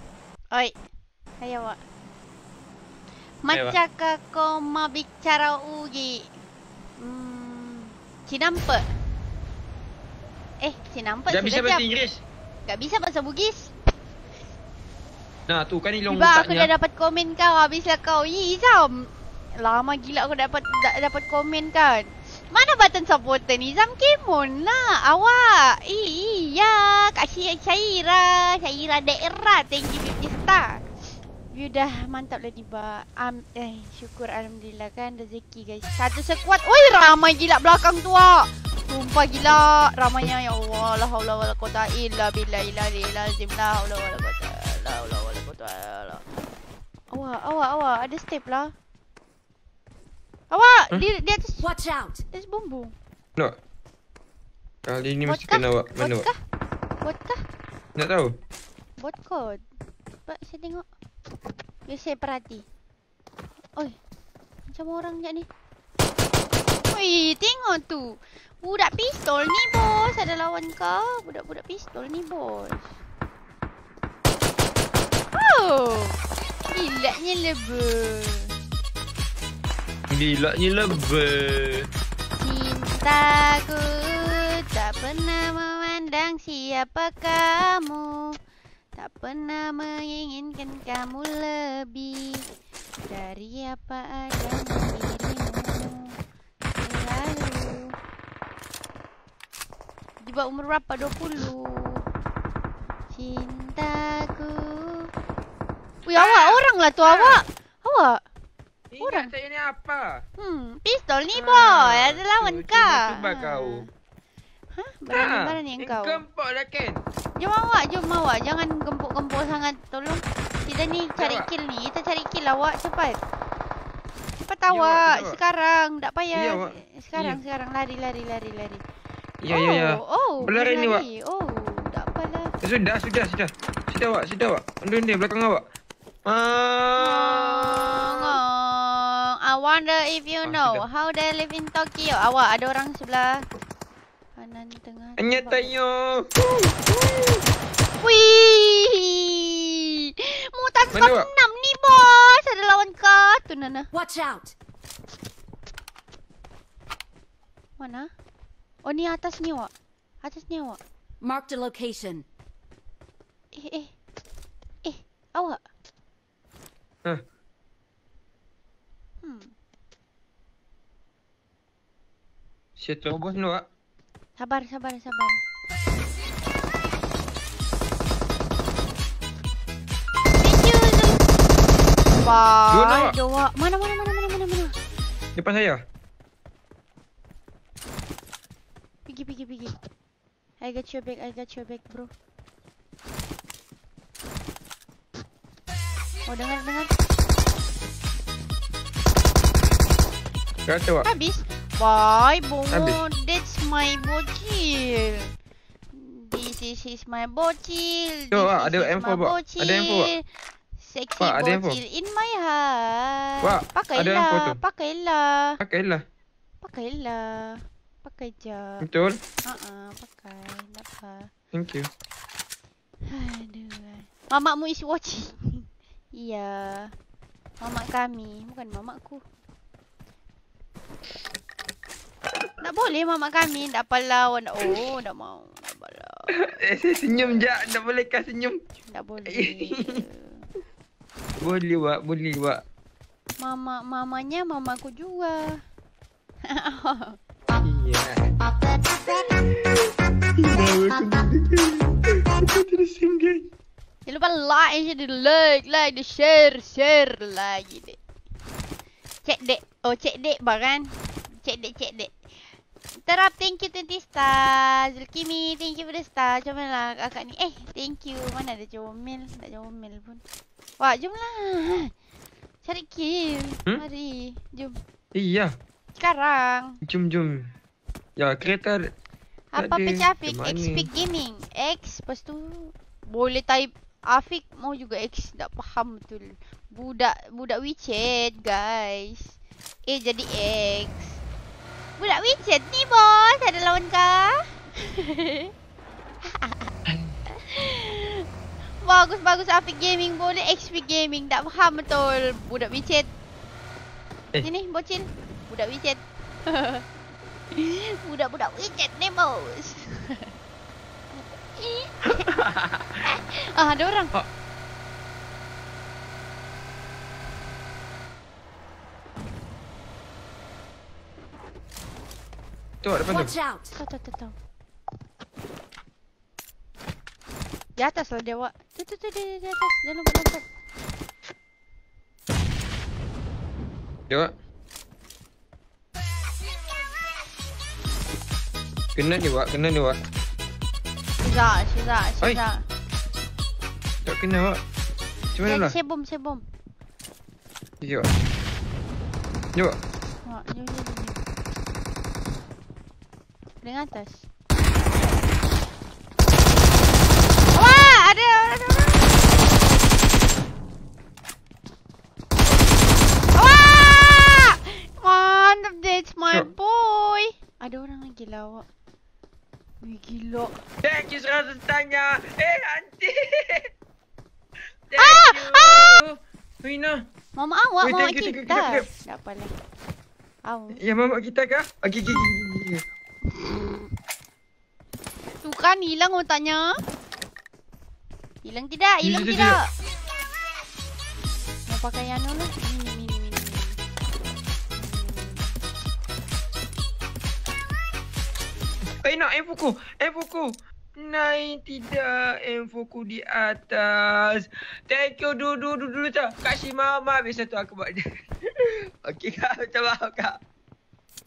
Oi. Hai awak. Macam kau mau bicara ugi. Hmm. Cinampa. Eh, cinampa Tak bisa bahasa Inggeris. Gak bisa bahasa Bugis. Nah, tu kan ilong Tiba aku dah dapat komen kau habislah kau. Ih, Izam. Lama gila aku dapat da, dapat komen kan. Mana button supporter ni? Izam Kimon lah. Awak. Iya. Kak Syaira. Syaira daerah. Thank you 50 star. You dah mantap lah Diba. Um, eh, syukur Alhamdulillah kan rezeki guys. Satu sekuat. Oi, ramai gila belakang tu ah. Sumpah gila. Ramainya ya Allah. La haula wala quwata illa billahi la haula wala quwata. La haula wala quwata. La. Awak, awak, awak. Ada step lah. Awak, Hmm? di, di atas, Watch out! atas bumbu. No. Kali ni mesti kena awak. Mana awak? Vodka? Vodka? Nak tahu? Bot code. Cepat saya tengok. Biar saya perhati. Oi. Macam orang je ni. Oi, tengok tu. Budak pistol ni bos. Ada lawan kau. Budak-budak pistol ni bos. Oh. Gilanya lebih. Gilanya lebih. Cintaku tak pernah memandang siapa kamu. Tak pernah menginginkan kamu lebih Dari apa adanya dirimu. Selalu. Tiba umur berapa? 20 Cintaku Wih awak orang lah tu awak. Awak Ingat saya ni apa? Hmm, pistol ni Ah, boy. Ada lawan tu, kau. cuba kau. Ha? Berani-berani Ha, engkau. Gempok lah kan? Jom awak, jom awak. Jangan gempuk-gempuk sangat. Tolong. Kita ni cari awak. kill ni. Kita cari kill awak. Cepat. Cepat awak, awak. ya, awak. Sekarang. Tak payah. Ya, awak. Sekarang, Ya. sekarang. Lari, lari, lari, lari. Ya, ya, ya. Oh, Berlari ni, berlari. Oh, tak apalah. Eh, sudah, sudah, sudah. Sudah awak, sudah awak. Undur ni belakang awak. Ah. Ngong. I wonder if you Ah, know how they live in Tokyo. Awak ada orang sebelah kanan tengah. Hanya tayo. Wih. Mutan? 6 ni bos. Ada lawan kau. Tu Nana. Watch out! Mana? Oh ni atas ni awak. Atas ni awak. Marked a location. Eh eh. Eh, awak. Hah. Hmm. Siapa tu bos ni awak? Sabar, sabar, sabar. Dua. Mana, mana, mana, mana, mana, mana. Depan saya. Pergi, pergi, pergi. I got your back, I got your back, bro. Oh, dengar, dengar. Awak. Habis. Bye, Bo. Habis. That's my bocil. This is, is my bocil. Tu, This ada is M4, my Wak. Ada M4, Wak. bocil. Sexy Wak, ada M4. bocil in my heart. Ada pakailah, M4 tu. pakailah. Pakailah. Pakailah. Pakai je. Betul? Uh-uh, pakai. Tak apa. Thank you. Aduh. Mamakmu is watching. iya. Mamak kami, bukan mamakku. Tak boleh mamak kami, tak apalah. awak nak- Oh, tak mau. Tak apalah. Eh, senyum je. Tak boleh kah senyum? Tak boleh. Boleh, Wak. Boleh, Wak. Mama mamanya mamaku juga. Iya. Guys? Jangan lupa like je di like, like, share, share lagi dek. Cek dek. Oh, cek dek bahkan. Cek dek, cek dek. Terap, thank you 20 star. Zulkimi, thank you for the star. Comel lah kakak ni. Eh, thank you. Mana ada comel? Tak comel pun. Wah, jomlah. Cari kill. Hmm? Mari. Jom. Iya. Sekarang. Jom, jom. Ya, kereta Apa pecah mana? X-Pick Gaming. X. Lepas tu. Boleh type Afik mau juga X. Tak faham betul. Budak budak WeChat guys. Eh jadi X. Budak WeChat ni bos. Ada lawan kah? bagus-bagus Afiq Gaming boleh XP Gaming. Tak faham betul. Budak wicet. Eh. Sini bocil. Budak wicet. Budak-budak wicet ni bos. ah, ada orang. Ah. Tu depan tu. Watch out! Tahu, tahu, tahu, tahu. Di atas lah dia, Wak. Tu, tu, tu, dia, dia, di atas. Dia lompat-lompat. Jawab. Kena dia Wak, kena dia. Syuza, Syuza, Oi. Syuza. Tak kena Wak. Macam mana Saya, lah? saya bom, saya bom. Sekejap Wak. Jom Wak. Wak, jom, jom, jom. jom. Dengan atas. Wah, ada orang, ada orang. Wah! Mantap, that's my Syok. boy. Ada orang lagi lah, Wak. Wih, gila. Thank you seratus tanya. Eh, nanti. Thank Ah! you. Rina. Mama awak, Weh, mama kita. Tak apalah. Awak. Ya, mama kita kah? Okey, okey, okey. Tu kan hilang otaknya. Hilang tidak? Hilang tidak. Mau pakai yang mini. Eh, nak infoku. Infoku. Naik tidak infoku di atas. Thank you dulu dulu dulu tak. Kasih mama habis tu aku buat dia. Okey kak, minta maaf kak.